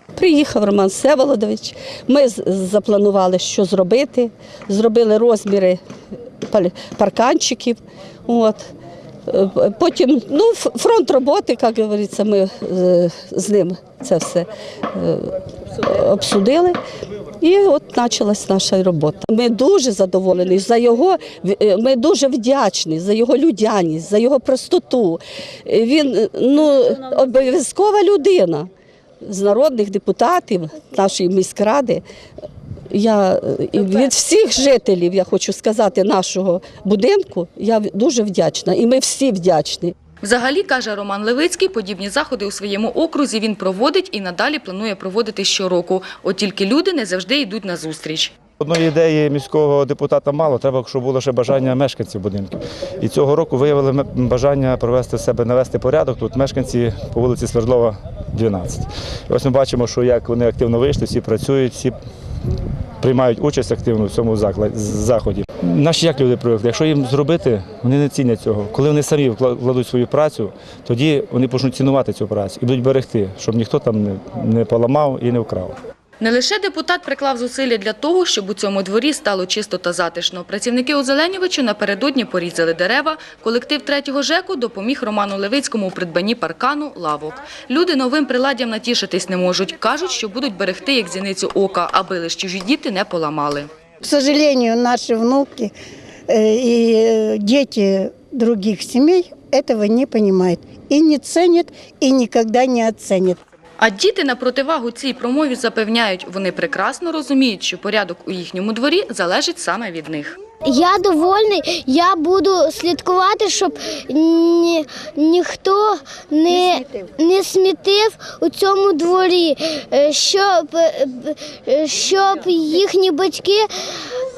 Приїхав Роман Всеволодович. Ми запланували, що зробити. Зробили розміри парканчиків. От. Е, Потім ну, фронт роботи, як говориться, ми е, з ним це все е, обсудили. І от почалась наша робота. Ми дуже задоволені за його, ми дуже вдячні за його людяність, за його простоту. Він ну, обов'язкова людина з народних депутатів нашої міськради. Я е, і від всіх жителів, я хочу сказати, нашого будинку, я дуже вдячна. І ми всі вдячні. Взагалі, каже Роман Левицький, подібні заходи у своєму окрузі він проводить і надалі планує проводити щороку. От тільки люди не завжди йдуть на зустріч. Одної ідеї міського депутата мало, треба, щоб було ще бажання мешканців будинків. І цього року виявили бажання провести себе, навести порядок. Тут мешканці по вулиці Свердлова, 12. І ось ми бачимо, що як вони активно вийшли, всі працюють, всі приймають участь активно в цьому заході. Наші як люди привикли? Якщо їм зробити, вони не цінять цього. Коли вони самі вкла- вкладуть свою працю, тоді вони почнуть цінувати цю працю і будуть берегти, щоб ніхто там не поламав і не вкрав. Не лише депутат приклав зусилля для того, щоб у цьому дворі стало чисто та затишно. Працівники у Зеленівичу напередодні порізали дерева. Колектив третього ЖЕКу допоміг Роману Левицькому у придбанні паркану лавок. Люди новим приладдям натішитись не можуть. кажуть, що будуть берегти як зіницю ока, аби лише чужі діти не поламали. К сожалению, наші внуки э, і э, діти других сімей цього не розуміють і не цінять, і ніколи не оцінять. А діти на противагу цій промові запевняють, вони прекрасно розуміють, що порядок у їхньому дворі залежить саме від них. Я довольний, я буду слідкувати, щоб ні, ніхто не, не смітив у цьому дворі, е, щоб, е, е, щоб їхні батьки